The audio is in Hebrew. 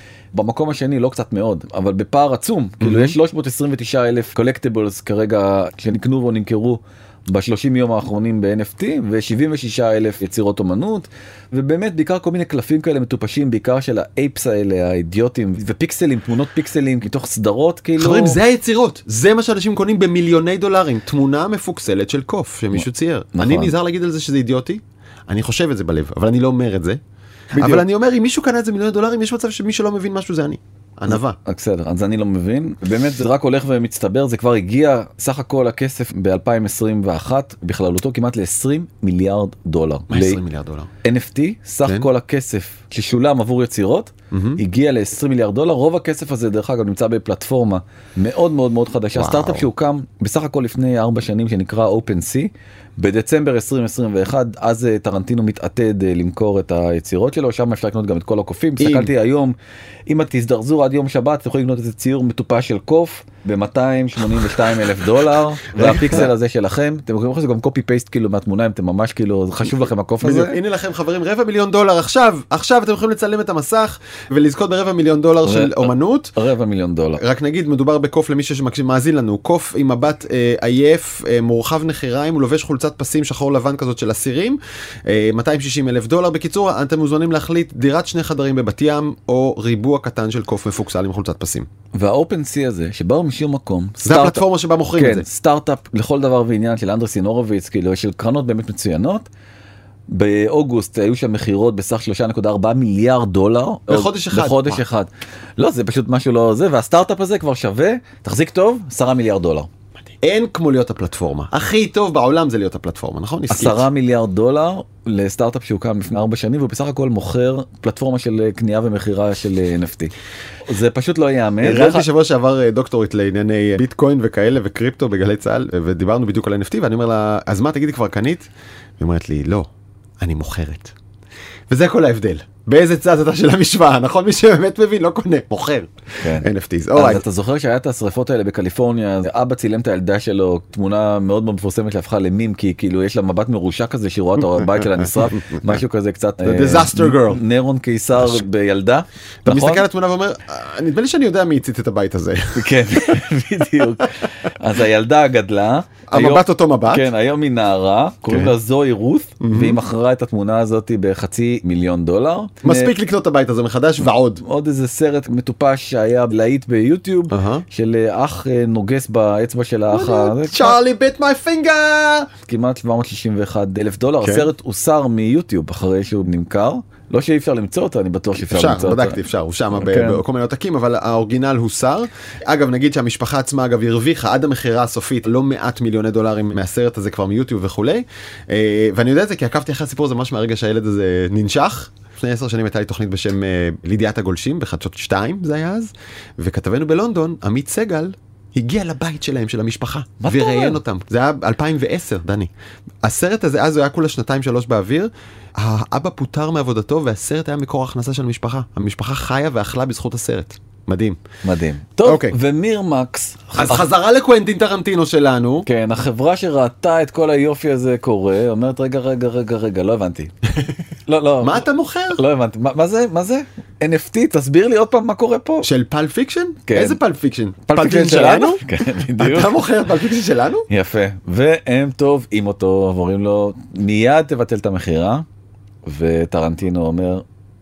במקום השני לא קצת מאוד אבל בפער עצום. כאילו יש 329 אלף קולקטיבלס כרגע שנקנו או נמכרו ב-30 יום האחרונים ב-NFT ו-76 אלף יצירות אומנות ובאמת בעיקר כל מיני קלפים כאלה מטופשים בעיקר של האייפס האלה האידיוטים ופיקסלים תמונות פיקסלים מתוך סדרות כאילו חברים זה היצירות זה מה שאנשים קונים במיליוני דולרים תמונה מפוקסלת של קוף שמישהו צייר. נכון. אני נזהר להגיד על זה שזה אידיוטי. אני חושב את זה בלב אבל אני לא אומר את זה. בדיוק. אבל אני אומר אם מישהו קנה את זה מיליוני דולרים יש מצב שמי שלא מבין משהו זה אני. ענווה. אה, בסדר אז אני לא מבין באמת זה רק הולך ומצטבר זה כבר הגיע סך הכל הכסף ב2021 בכללותו כמעט ל-20 מיליארד דולר. 120 מיליארד דולר. NFT סך כן. כל הכסף ששולם עבור יצירות הגיע ל-20 מיליארד דולר. רוב הכסף הזה דרך אגב נמצא בפלטפורמה מאוד מאוד מאוד חדשה. סטארט-אפ שהוקם בסך הכל לפני 4 שנים שנקרא OpenSea בדצמבר 2021 אז אה, טרנטינו מתעתד אה, למכור את היצירות שלו. שם אפשר לקנות גם את כל הקופים. הסתכלתי היום אם את תזדרזו עד יום שבת אתם יכולים לקנות איזה ציור מטופש של קוף ב-282 אלף דולר והפיקסל הזה שלכם אתם יכולים לעשות גם קופי פייסט כאילו מהתמונה אם אתם ממש כאילו חשוב לכם הקוף הזה. הנה לכם חברים רבע מיליון דולר עכשיו עכשיו אתם יכולים לצלם את המסך ולזכות ברבע מיליון דולר של אומנות. רבע מיליון דולר. רק נגיד מדובר בקוף למי שמאזין לנו קוף עם מבט אה, עייף אה, מורחב נחיריים הוא לובש חולצת פסים שחור לבן כזאת של אסירים אה, 260 אלף דולר בקיצור אתם מוזמנים להחליט דירת שני חדרים בבת ים או ריבוע קטן של קוף מפוקסל עם חולצת פסים. והאופן סי הזה שבאו משום מקום זה סטארט-אפ- הפלטפורמה שבה מוכרים את כן, זה. סטארט-אפ לכל דבר ועניין של אנדרסין הורוביץ כאילו של קרנות באמת מצוינות. באוגוסט היו שם מכירות בסך 3.4 מיליארד דולר בחודש אחד. בחודש. אחד. לא זה פשוט משהו לא זה והסטארט-אפ הזה כבר שווה תחזיק טוב 10 מיליארד דולר. אין כמו להיות הפלטפורמה הכי טוב בעולם זה להיות הפלטפורמה נכון? 10 מיליארד דולר לסטארט-אפ שהוקם לפני 4 שנים והוא בסך הכל מוכר פלטפורמה של אה, קנייה ומכירה של אה, NFT. זה פשוט לא ייאמן. ראיינתי שבוע שעבר אה, דוקטורית לענייני ביטקוין וכאלה וקריפטו בגלי צה"ל ודיברנו בדיוק על NFT ואני אומר לה אז מה תגידי כבר קנית? היא אומרת לי לא אני מוכרת. וזה כל ההבדל באיזה צד אתה של המשוואה נכון מי שבאמת מבין לא קונה מוכר. כן. NFTs. אז אורייט. אתה זוכר שהיה את השריפות האלה בקליפורניה, אז אבא צילם את הילדה שלו, תמונה מאוד מאוד מפורסמת שהפכה למים, כי כאילו יש לה מבט מרושע כזה שהיא רואה את הבית שלה נשרף, משהו כזה קצת... אה, disaster girl. נירון קיסר בילדה. אתה נכון? מסתכל על התמונה ואומר, "אה, נדמה לי שאני יודע מי הצית את הבית הזה. כן, בדיוק. אז הילדה גדלה. המבט אותו מבט. כן, היום היא נערה, קוראים כן. לה זוהי רות, והיא מכרה את התמונה הזאת בחצי מיליון דולר. מספיק לקנות את הבית הזה מחדש ועוד. עוד איזה סרט מטופש שהיה להיט ביוטיוב. של אה, אח אה, נוגס באצבע של האח צ'ארלי ביט מי פינגר. כמעט 761 אלף דולר כן. הסרט הוסר מיוטיוב אחרי שהוא נמכר לא שאי אפשר למצוא אותו אני בטוח שאפשר אפשר, למצוא אותו. בדקתי, אפשר, הוא שם כן. בכל מיני עותקים, אבל האורגינל הוסר. אגב, נגיד שהמשפחה עצמה, אגב, הרוויחה עד המכירה הסופית לא מעט מיליוני דולרים מהסרט הזה כבר מיוטיוב וכולי. אה, ואני יודע את זה כי עקבתי אחרי הסיפור הזה ממש מהרגע שהילד הזה ננשך. לפני עשר שנים הייתה לי תוכנית בשם אה, לידיעת הגולשים בחדשות 2 זה היה אז, וכתבנו בלונדון, עמית סגל. הגיע לבית שלהם של המשפחה וראיין? אותם זה היה 2010 דני. הסרט הזה אז הוא היה כולה שנתיים שלוש באוויר. האבא פוטר מעבודתו והסרט היה מקור הכנסה של המשפחה המשפחה חיה ואכלה בזכות הסרט מדהים. מדהים. טוב אוקיי. ומיר מקס. אז הח- חזרה לקוונטין טרנטינו שלנו. כן החברה שראתה את כל היופי הזה קורה אומרת רגע רגע רגע רגע לא הבנתי. לא לא מה אתה מוכר? לא הבנתי מה מה זה מה זה NFT תסביר לי עוד פעם מה קורה פה. של פלפ פיקשן? כן. איזה פלפ פיקשן? פלפ פיקשן שלנו? כן בדיוק. אתה מוכר פלפ פיקשן שלנו? יפה והם תובעים אותו ואומרים לו מיד תבטל את המכירה וטרנטינו אומר